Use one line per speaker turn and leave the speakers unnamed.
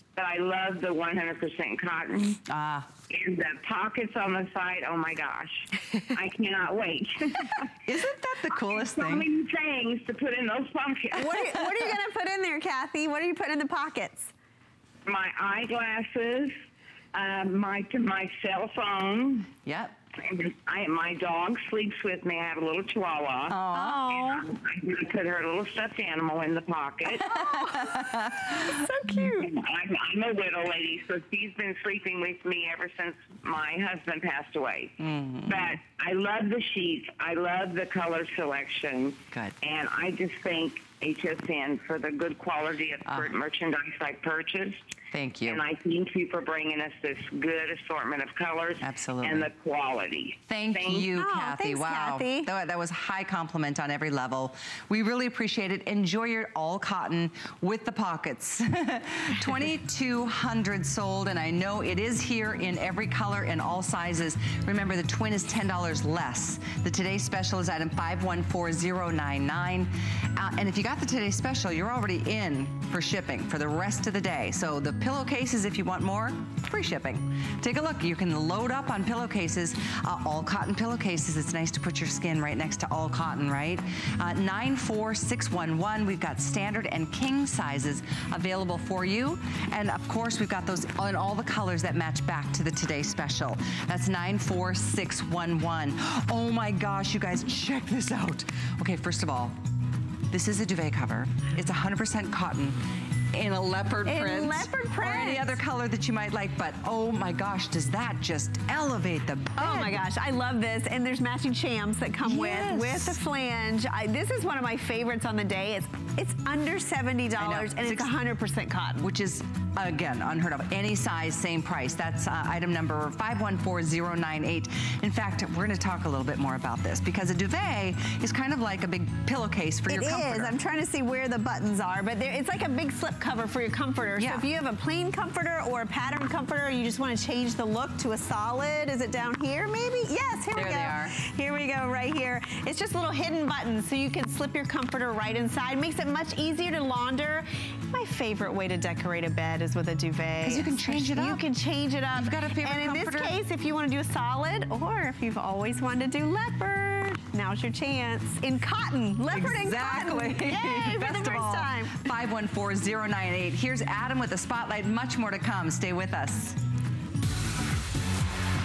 but I love the 100% cotton.
Ah.
And the pockets on the side, oh my gosh. I cannot wait.
Isn't that the coolest
so
thing?
So many things to put in those pockets.
what are, what are you going to put in there, Kathy? What are you putting in the pockets?
My eyeglasses, uh, my my cell phone.
Yep.
I, my dog sleeps with me. I have a little chihuahua.
Oh.
I put her little stuffed animal in the pocket.
so cute.
I'm, I'm, a widow lady, so she's been sleeping with me ever since my husband passed away.
Mm-hmm.
But I love the sheets. I love the color selection.
Good.
And I just thank HSN for the good quality of uh, merchandise I purchased.
Thank you.
And I thank you for bringing us this good assortment of colors.
Absolutely.
And the quality.
Thank, thank you,
oh,
Kathy.
Thanks,
wow.
Kathy.
That, that, was high compliment on every level. We really appreciate it. Enjoy your all cotton with the pockets. 2,200 sold, and I know it is here in every color and all sizes. Remember, the twin is $10 less. The Today Special is item 514099. Uh, and if you got the Today Special, you're already in for shipping for the rest of the day. So the pillowcases, if you want more, free shipping. Take a look. You can load up on pillowcases, uh, all cotton pillowcases. It's nice to put your skin right next to all cotton, right? Uh, 94611. We've got standard and king sizes available for you. And of course, we've got those in all the colors that match back to the Today Special. That's 94611. Oh my gosh, you guys, check this out. Okay, first of all, This is a duvet cover. It's 100% cotton in a leopard
In
print.
leopard
Or any other color that you might like, but oh my gosh, does that just elevate the bed?
Oh my gosh, I love this. And there's matching shams that come
Yes.
with, with the flange. I, this is one of my favorites on the day. It's it's under $70 and
Six-
it's 100% cotton.
which is again unheard of. Any size, same price. That's uh, item number 514098. In fact, we're going to talk a little bit more about this because a duvet is kind of like a big pillowcase for
It
your comforter.
is. I'm trying to see where the buttons are, but there, it's like a big slip cover for your comforter.
Yeah.
So if you have a plain comforter or a pattern comforter, you just want to change the look to a solid. Is it down here maybe? Yes, here
There
we go.
they are.
Here we go, right here. It's just little hidden buttons so you can slip your comforter right inside. Makes it much easier to launder. My favorite way to decorate a bed is with a duvet.
Because you can change it up.
You can change it up.
You've got a favorite
And in
comforter?
this case, if you want to do a solid, or if you've always wanted to do leopard, now's your chance. In cotton, leopard
Exactly.
and cotton. Yay, for the first
all,
time.
514098. Here's Adam with the spotlight. Much more to come. Stay with us.